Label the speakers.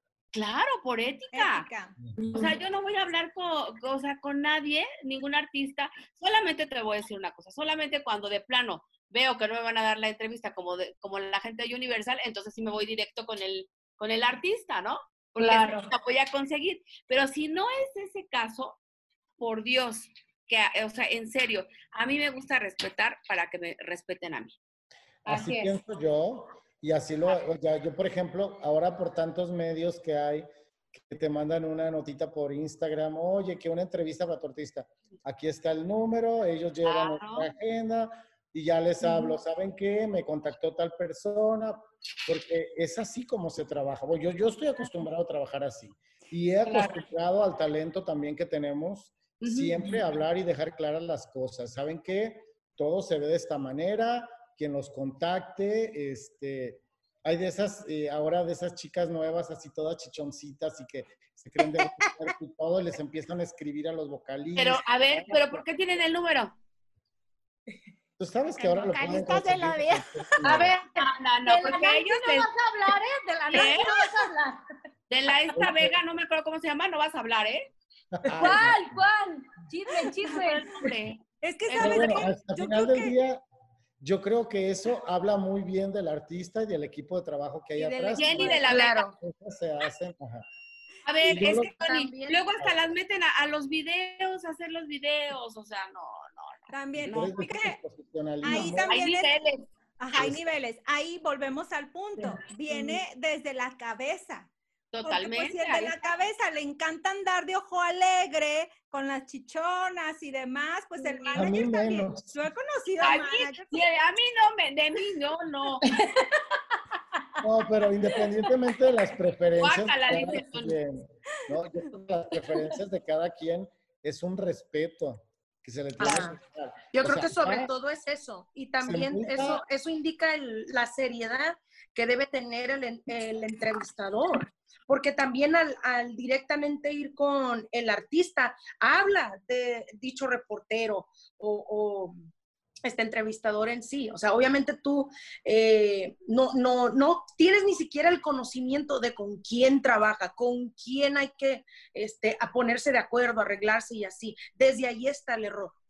Speaker 1: Claro, por ética.
Speaker 2: Ética.
Speaker 1: O sea, yo no voy a hablar con, o sea, con nadie, ningún artista. Solamente te voy a decir una cosa, solamente cuando de plano veo que no me van a dar la entrevista como, de- como la gente de Universal, entonces sí me voy directo con el, con el artista, ¿no? Porque
Speaker 3: Claro.
Speaker 1: la voy a conseguir. Pero si no es ese caso, por Dios, que, o sea, en serio, a mí me gusta respetar para que me respeten a mí.
Speaker 4: Así,
Speaker 3: Así es.
Speaker 4: pienso yo. Y así lo, o sea, yo por ejemplo, ahora por tantos medios que hay, que te mandan una notita por Instagram, oye, que una entrevista para tu artista. Aquí está el número, ellos llevan
Speaker 1: Claro.
Speaker 4: nuestra agenda y ya les hablo, ¿saben qué? Me contactó tal persona, porque es así como se trabaja. Bueno, yo, yo estoy acostumbrado a trabajar así. Y he
Speaker 3: Claro.
Speaker 4: acostumbrado al talento también que tenemos, siempre hablar y dejar claras las cosas. ¿Saben qué? Todo se ve de esta manera, quien los contacte, este, hay de esas, eh, ahora de esas chicas nuevas, así todas chichoncitas y que se creen de y todo, y les empiezan a escribir a los vocalistas.
Speaker 1: Pero, a ver, ¿pero por qué tienen el número?
Speaker 4: Tú sabes que ahora lo ponen
Speaker 2: de la vida.
Speaker 3: A ver,
Speaker 1: No, no,
Speaker 3: de la
Speaker 1: porque
Speaker 3: Nancy
Speaker 1: ellos
Speaker 3: no
Speaker 1: de,
Speaker 3: vas a hablar, ¿eh? De la. Nancy no vas a hablar.
Speaker 1: de la esta Vega, no me acuerdo cómo se llama, no vas a hablar, ¿eh?
Speaker 4: Ay,
Speaker 3: ¿Cuál? ¿Cuál? Chisme, chisme.
Speaker 2: Es que, ¿sabes
Speaker 4: bueno,
Speaker 2: qué?
Speaker 4: hasta
Speaker 2: Yo
Speaker 4: final
Speaker 2: creo
Speaker 4: del
Speaker 2: que
Speaker 4: día, yo creo que eso habla muy bien del artista y del equipo de trabajo que hay
Speaker 2: Y del
Speaker 4: atrás.
Speaker 1: Jenny de la Vega.
Speaker 4: Se hacen, ajá.
Speaker 1: A ver, es que Tony, luego hasta las meten a, a los videos, a hacer los videos, o sea, no,
Speaker 2: también, ahí
Speaker 1: hay
Speaker 2: también es,
Speaker 1: niveles.
Speaker 2: ajá, hay niveles. Ahí volvemos al punto. Viene desde la cabeza. Porque, pues,
Speaker 1: Totalmente.
Speaker 2: si el de
Speaker 1: ahí
Speaker 2: la cabeza le encanta andar de ojo alegre con las chichonas y demás, pues el
Speaker 4: A mí
Speaker 2: manager también.
Speaker 4: menos.
Speaker 2: Yo he conocido
Speaker 1: A
Speaker 2: a
Speaker 1: mí, a mí no, me, de mí no, no.
Speaker 4: No, pero independientemente de las preferencias
Speaker 1: Guácala,
Speaker 4: de cada quien, ¿no? Las preferencias de cada quien es un respeto que se le tiene
Speaker 5: Ajá.
Speaker 4: que dar.
Speaker 5: Yo
Speaker 4: O
Speaker 5: creo
Speaker 4: sea,
Speaker 5: que sobre todo es eso. Y también
Speaker 4: busca-
Speaker 5: eso, eso indica el- la seriedad que debe tener el, el entrevistador. Porque también al, al directamente ir con el artista, habla de dicho reportero o, o este entrevistador en sí. O sea, obviamente tú eh, no, no, no tienes ni siquiera el conocimiento de con quién trabaja, con quién hay que este, a ponerse de acuerdo, arreglarse y así. Desde ahí está el error.